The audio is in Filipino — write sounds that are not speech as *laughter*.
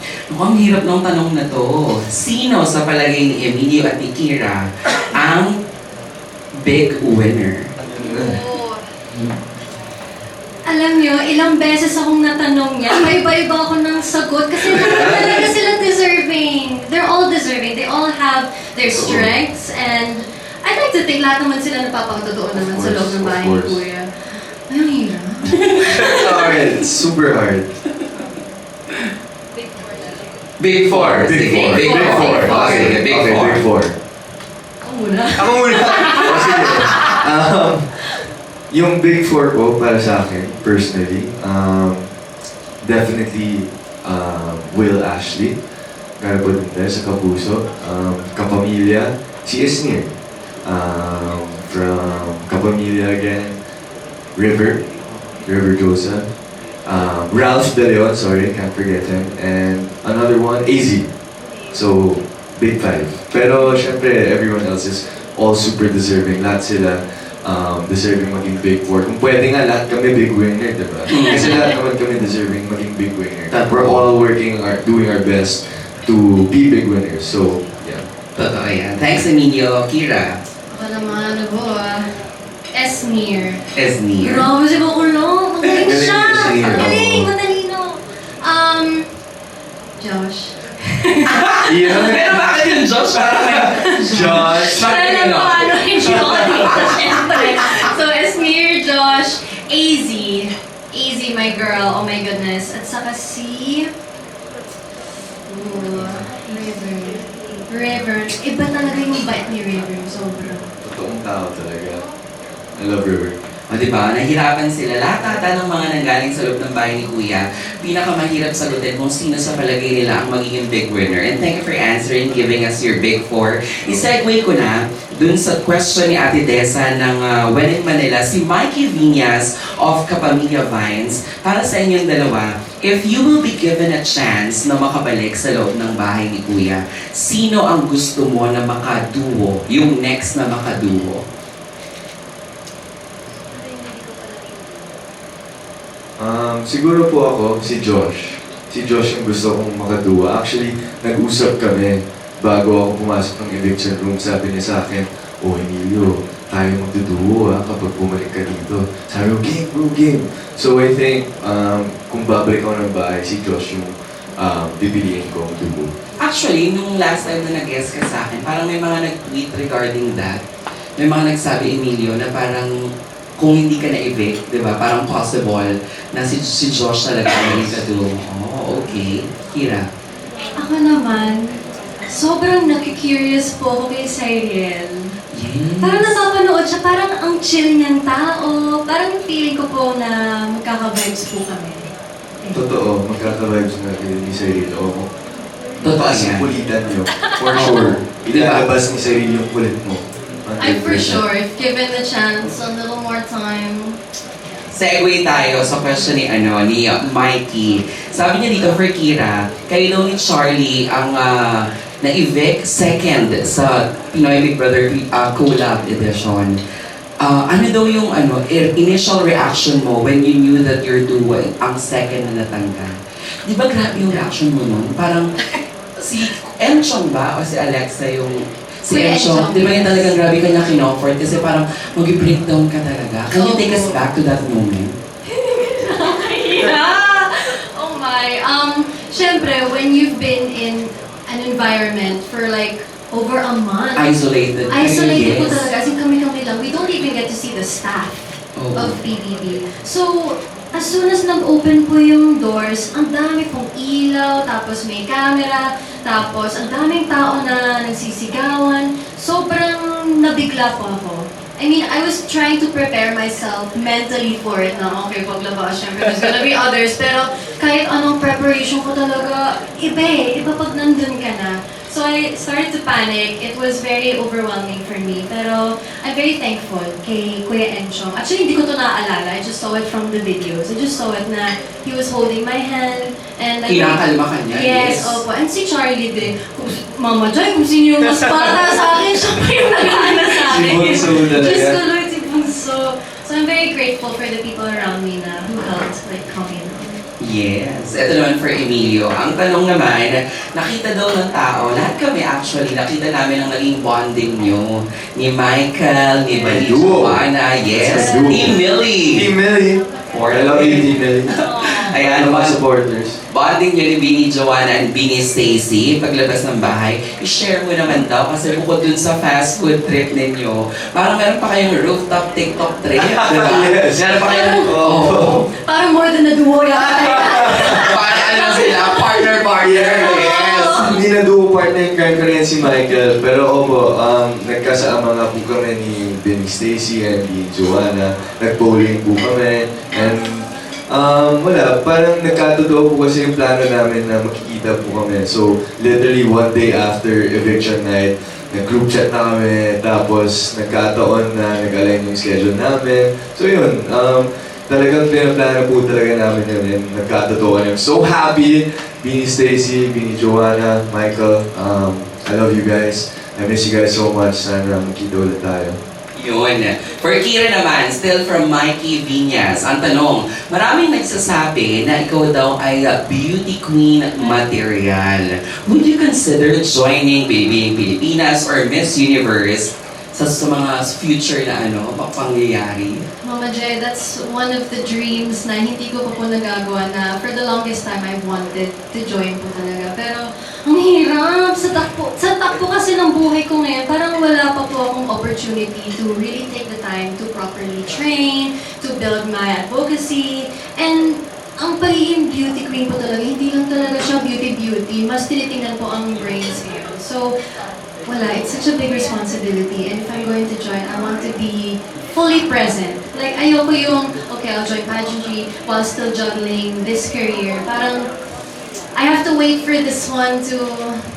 Mukhang hirap ng tanong na to. Sino sa palagay ni Emilio at ni Kira ang big winner? Alam nyo, ilang beses akong natanong niya, may iba-iba ako ng sagot kasi *laughs* talaga sila deserving. Deserving. They all have their strengths and I'd like to think lahat naman sila napapakatotoo naman sa course, loob ng bahay ni. Kuya. Ay, ang hirap. It's hard. Super hard. Big Four. Big Four. Big Big Four. Okay, Big Four. Big Four. Ako muna. Ako muna. *laughs* O, sige. Um, yung Big Four po para sa akin, personally, um, definitely um, Will Ashley. Din tayo sa Kapuso. Um, Kapamilya, si Esnir. Um, from Kapamilya again, River, River Joseph. Um, Ralph De Leon, sorry, can't forget him. And another one, AZ. So, big five. Pero, syempre, everyone else is all super deserving. Lahat sila um, deserving maging big four. Kung pwede nga, lahat kami big winner, di ba? *laughs* Kasi lahat naman kami deserving maging big winner. We're all working, our, doing our best to be big winners. So, yeah. Totoo yan. Thanks, Emilio. Kira. Ako naman, ano po ah. Esmir. Esnir. Grabe si Bakulong. Magaling Galing siya. ni Esmir, Ang galing, oo. matalino. Um, Josh. *laughs* Yeah. Pero bakit yung Josh? Parang Josh. Bakit Alam ano? *laughs* ano, dito, syempre. So, Esmir, Josh, AZ. AZ, my girl. Oh my goodness. At saka si... Ooh, River. River. Iba talaga yung bite ni River. Sobra. Totoong tao talaga. I love River. O diba, nahirapan sila. Lahat ata ng mga nanggaling sa loob ng bahay ni Kuya, pinakamahirap sagutin kung sino sa palagay nila ang magiging big winner. And thank you for answering, giving us your big four. I-segue ko na dun sa question ni Ate Desa ng uh, When in Manila, si Mikey Viñas of Kapamilya Vines, para sa inyong dalawa, if you will be given a chance na makabalik sa loob ng bahay ni Kuya, sino ang gusto mo na makaduo, yung next na makaduo? Um, siguro po ako, si Josh. Si Josh yung gusto kong makaduwa. Actually, nag-usap kami bago ako pumasok ng eviction room. Sabi niya sa akin, Oh, Emilio, tayo magduduo ah, kapag bumalik ka dito. Sabi ko, game bro, game. So I think, um, kung babalik ako ng bahay, si Josh yung um, pipiliin ko ang duo. Actually, nung last time na nag-guest ka sa akin, parang may mga nag-tweet regarding that. May mga nagsabi, Emilio, na parang kung hindi ka na-evict, di ba, parang possible na si, si Josh talaga ang kadulo mo. Oh, okay. Kira. Ako naman, sobrang nakikurious po ako kay Cyril. Yes. Parang napapanood siya, parang ang chill niyang tao. Parang feeling ko po na magkaka-vibes po kami. Eh. Totoo, magkaka-vibes na kayo ni Cyril. Oo. Totoo yan. yung kulitan niyo. *laughs* For sure. Ilalabas ni Cyril yung kulit mo. I for 100%. sure, if given the chance, a little more time. Segue tayo sa question ni ano ni Mikey. Sabi niya dito for Kira, kayo daw ni Charlie ang uh, na-evict second sa Pinoy Big Brother uh, collab edition. Uh, ano daw yung ano i- initial reaction mo when you knew that you're doing ang second na natanggal? Di ba grabe yung reaction mo nun? Parang *laughs* si Enchong ba o si Alexa yung si Enchong, di ba yes. talagang grabe ka niya kinofort kasi parang mag-breakdown ka talaga. Can you take us back to that moment? yeah! *laughs* Oh my. Um, syempre, when you've been in an environment for like over a month, Isolated. isolated po yes. talaga, as in kami-kami lang, we don't even get to see the staff. Oo. of PBB. So, as soon as nag-open po yung doors, ang dami pong ilaw, tapos may camera, tapos ang daming tao na nagsisigawan. Sobrang nabigla po ako. I mean, I was trying to prepare myself mentally for it na, okay, paglabas, syempre, there's gonna be others. Pero kahit anong preparation ko talaga, iba eh. Iba pag nandun ka na. So I started to panic. It was very overwhelming for me. Pero I'm very thankful kay Kuya Enchong. Actually, hindi ko to naaalala. I just saw it from the videos. I just saw it na he was holding my hand. And I Kinakalma ka niya, Yes, yes. opo. And si Charlie din. Mama Joy, kung sino yung mas bata sa akin, siya pa yung nag-aana sa Si akin. Bunso talaga. Diyos ko, Lord, si Bunso. So I'm very grateful for the people around me na who helped like come. Yes. Ito naman for Emilio. Ang tanong naman, nakita daw ng tao, lahat kami actually, nakita namin ang naging bonding nyo. Ni Michael, ni duo. Joanna, yes, ni Millie. Team Melly. I love you, Team Melly. Ayan, Ano mga supporters? Bonding nyo ni Bini Joanna and Bini Stacy paglabas ng bahay, i-share mo naman daw kasi bukod dun sa fast food trip ninyo, parang meron pa kayong rooftop TikTok trip, di ba? *laughs* Yes. Meron pa kayong, Oo. oh, Parang more than a duo yata. *laughs* parang ano sila, partner-partner, yes. Hindi na duo partner yung ko rin si Michael. Pero opo, um, nagkasama nga po kami ni Benny Stacy and ni Joanna. Nag-bowling po kami. And um, wala, parang nagkatotoo po kasi yung plano namin na makikita po kami. So, literally one day after eviction night, nag-group chat na kami, tapos nagkataon na nag-align yung schedule namin. So yun, um, talagang pinaplano po talaga namin yun and nagkatotoo I'm so happy! Bini Stacy, Bini Joanna, Michael, um, I love you guys. I miss you guys so much. Sana magkita ulit tayo. Yun. For Kira naman, still from Mikey Viñas, ang tanong, maraming nagsasabi na ikaw daw ay uh, beauty queen material. Would you consider joining Babying Pilipinas or Miss Universe sa, sa mga future na ano, pa- pangyayari? Mama Jay, that's one of the dreams na hindi ko pa po nagagawa na for the longest time I've wanted to join po talaga. Pero ang hirap sa takbo. Sa takbo kasi ng buhay ko ngayon, parang wala pa po akong opportunity to really take the time to properly train, to build my advocacy, and ang pagiging beauty queen po talaga, hindi lang talaga siya beauty-beauty. Mas tinitingnan po ang brains ngayon. So, wala, it's such a big responsibility. And if I'm going to join, I want to be fully present. Like, ayoko yung, okay, I'll join pageantry while still juggling this career. Parang, I have to wait for this one to